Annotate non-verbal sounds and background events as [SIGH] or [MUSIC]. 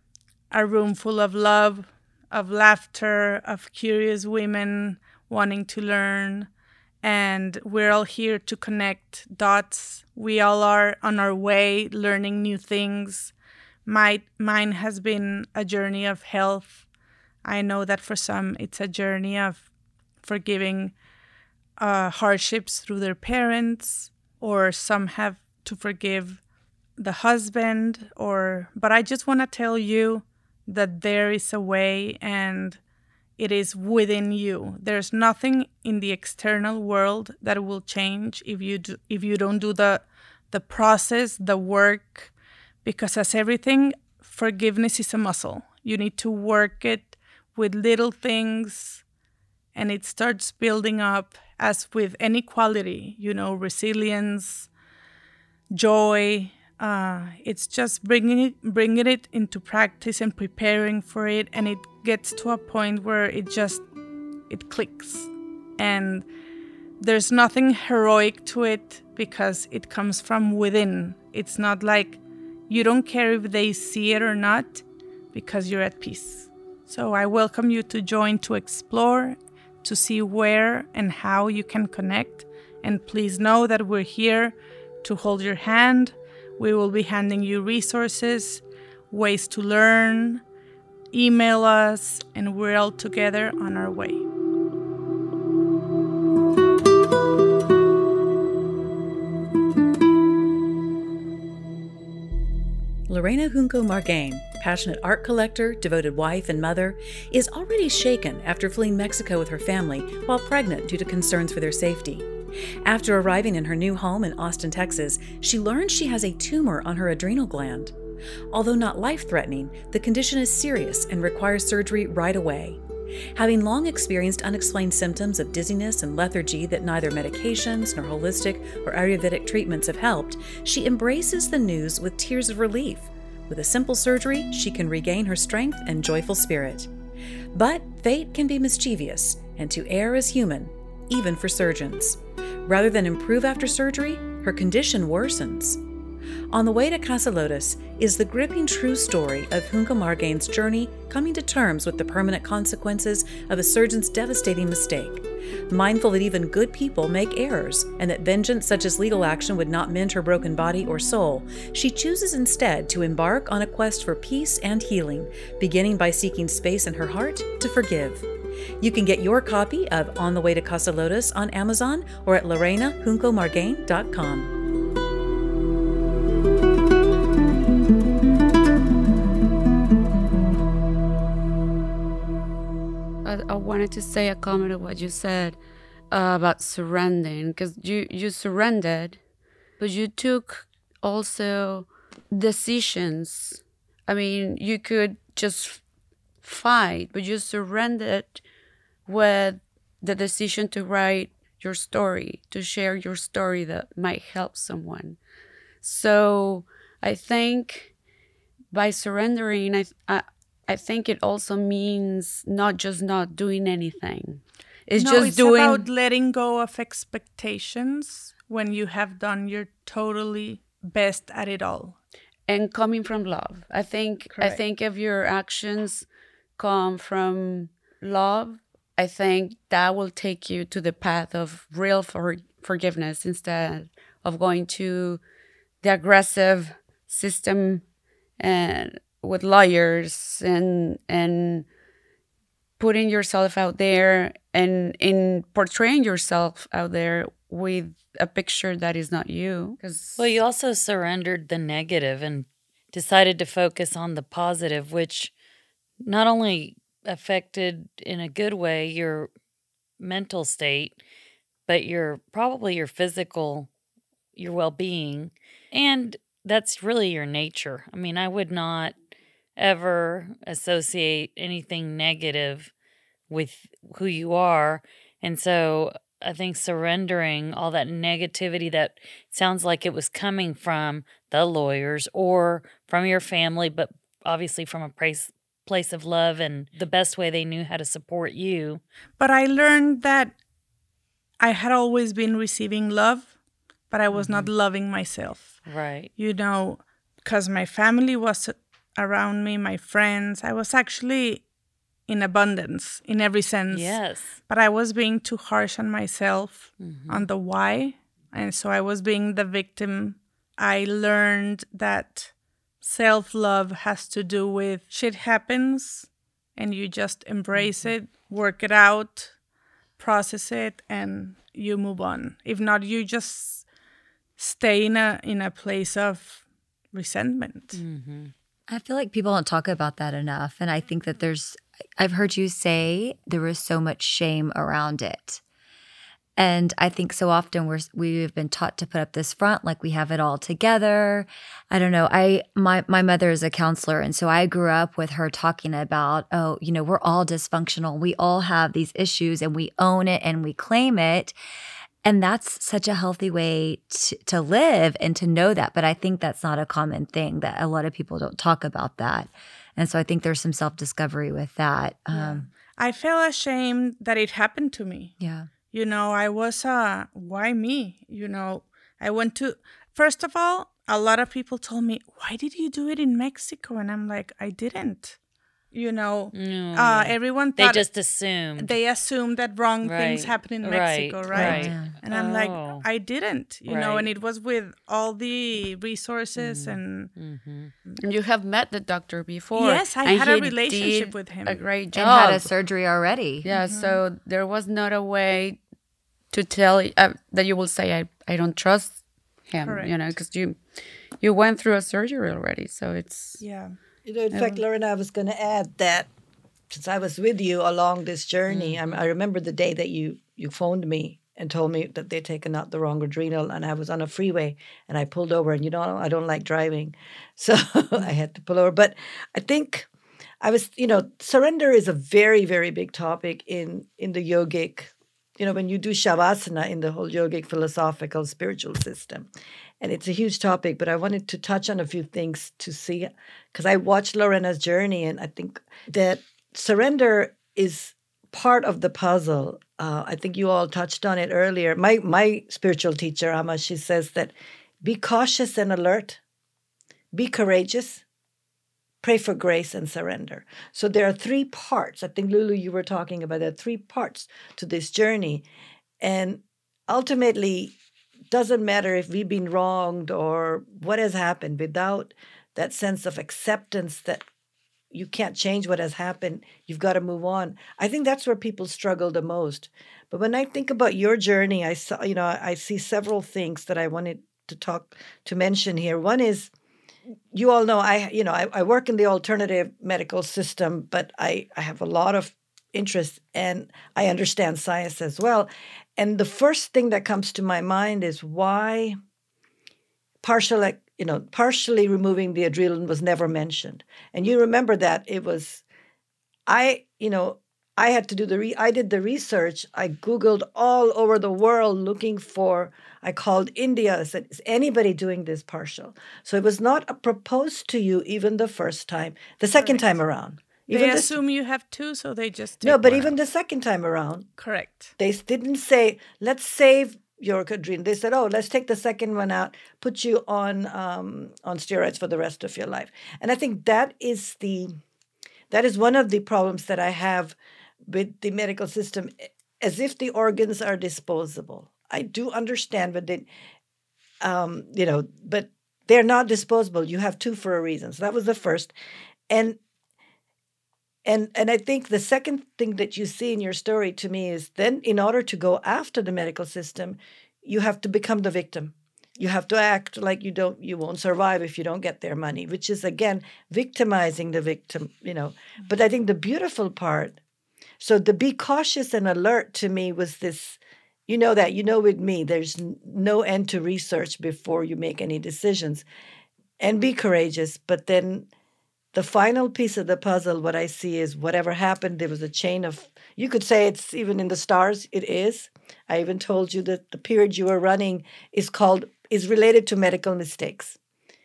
a room full of love, of laughter, of curious women wanting to learn, and we're all here to connect dots. We all are on our way learning new things. My mine has been a journey of health. I know that for some it's a journey of forgiving uh, hardships through their parents, or some have to forgive the husband or but I just want to tell you that there is a way and it is within you. There's nothing in the external world that will change if you do, if you don't do the the process, the work because as everything forgiveness is a muscle. You need to work it with little things and it starts building up as with any quality, you know, resilience, joy, uh, it's just bringing it, bringing it into practice and preparing for it, and it gets to a point where it just it clicks, and there's nothing heroic to it because it comes from within. It's not like you don't care if they see it or not because you're at peace. So I welcome you to join to explore, to see where and how you can connect. And please know that we're here to hold your hand we will be handing you resources, ways to learn, email us, and we're all together on our way. Lorena Junco Margain, passionate art collector, devoted wife, and mother, is already shaken after fleeing Mexico with her family while pregnant due to concerns for their safety. After arriving in her new home in Austin, Texas, she learns she has a tumor on her adrenal gland. Although not life threatening, the condition is serious and requires surgery right away. Having long experienced unexplained symptoms of dizziness and lethargy that neither medications nor holistic or Ayurvedic treatments have helped, she embraces the news with tears of relief. With a simple surgery, she can regain her strength and joyful spirit. But fate can be mischievous, and to err is human, even for surgeons. Rather than improve after surgery, her condition worsens. On the Way to Casa Lotus is the gripping true story of Junco Margain's journey coming to terms with the permanent consequences of a surgeon's devastating mistake. Mindful that even good people make errors and that vengeance such as legal action would not mend her broken body or soul, she chooses instead to embark on a quest for peace and healing, beginning by seeking space in her heart to forgive. You can get your copy of On the Way to Casa Lotus on Amazon or at lorenajuncomargain.com. I, wanted to say a comment of what you said uh, about surrendering because you you surrendered, but you took also decisions. I mean, you could just fight, but you surrendered with the decision to write your story, to share your story that might help someone. So I think by surrendering, I, I, I think it also means not just not doing anything. It's no, just it's doing about letting go of expectations when you have done your totally best at it all. And coming from love. I think Correct. I think if your actions come from love, I think that will take you to the path of real for- forgiveness instead of going to the aggressive system and with lawyers and and putting yourself out there and in portraying yourself out there with a picture that is not you because well you also surrendered the negative and decided to focus on the positive which not only affected in a good way your mental state, but your probably your physical, your well being. And that's really your nature. I mean, I would not ever associate anything negative with who you are. And so I think surrendering all that negativity that sounds like it was coming from the lawyers or from your family, but obviously from a place place of love and the best way they knew how to support you. But I learned that I had always been receiving love, but I was mm-hmm. not loving myself. Right. You know, because my family was around me, my friends, I was actually in abundance in every sense. Yes. But I was being too harsh on myself mm-hmm. on the why. And so I was being the victim. I learned that self love has to do with shit happens and you just embrace mm-hmm. it, work it out, process it, and you move on. If not, you just stay in a in a place of resentment. Mm-hmm. I feel like people don't talk about that enough. And I think that there's, I've heard you say there was so much shame around it. And I think so often we're we've been taught to put up this front like we have it all together. I don't know. I my my mother is a counselor and so I grew up with her talking about, oh, you know, we're all dysfunctional. We all have these issues and we own it and we claim it. And that's such a healthy way to, to live and to know that. But I think that's not a common thing that a lot of people don't talk about that. And so I think there's some self discovery with that. Um, I feel ashamed that it happened to me. yeah. You know, I was uh why me? You know, I went to first of all, a lot of people told me, "Why did you do it in Mexico?" And I'm like, "I didn't." You know, uh everyone They just assumed. they assumed that wrong things happen in Mexico, right? right. Yeah. And I'm Oh. like, I didn't, you know, and it was with all the resources Mm. and mm-hmm. You have met the doctor before. Yes, I and had a relationship did with him. A great And job. had a surgery already. Yeah, so there was not a way to tell uh, that you will say I, I don't trust him, you know, because you you went through a surgery already. So it's yeah. You know, in fact, um, Lauren, I was going to add that since I was with you along this journey, mm. I'm- I remember the day that you you phoned me and told me that they'd taken out the wrong adrenal, and I was on a freeway and I pulled over, and you know I don't like driving, [LAUGHS] so I had to pull over. But I think I was, you know, surrender is a very very big topic in in the yogic. You know, when you do shavasana in the whole yogic philosophical spiritual system, and it's a huge topic, but I wanted to touch on a few things to see because I watched Lorena's journey, and I think that surrender is part of the puzzle. Uh, I think you all touched on it earlier. My my spiritual teacher, Amma, she says that be cautious and alert, be courageous, pray for grace and surrender. So there are three parts. I think Lulu, you were talking about there are three parts to this journey, and ultimately doesn't matter if we've been wronged or what has happened without that sense of acceptance that you can't change what has happened you've got to move on. I think that's where people struggle the most. But when i think about your journey i saw you know i see several things that i wanted to talk to mention here. One is you all know i you know i, I work in the alternative medical system but i i have a lot of interest and i understand science as well and the first thing that comes to my mind is why partial you know partially removing the adrenaline was never mentioned. And you remember that it was i you know i had to do the re- i did the research. I googled all over the world looking for i called india. I said is anybody doing this partial? So it was not proposed to you even the first time. The second time around They even the- assume you have two, so they just no but even out. the second time around correct. they didn't say, let's save your adrenaline. They said, oh, let's take the second one out, put you on um, on steroids for the rest of your life. And I think that is the that is one of the problems that I have with the medical system, as if the organs are disposable. I do understand, but they, um, you know, but they're not disposable. You have two for a reason. So that was the first, and and and I think the second thing that you see in your story to me is then in order to go after the medical system, you have to become the victim. You have to act like you don't you won't survive if you don't get their money, which is again victimizing the victim, you know. But I mm-hmm. think the beautiful part, so the be cautious and alert to me was this you know that you know with me there's no end to research before you make any decisions and be courageous but then the final piece of the puzzle what i see is whatever happened there was a chain of you could say it's even in the stars it is. I even told you that the period you were running is called is related to medical mistakes.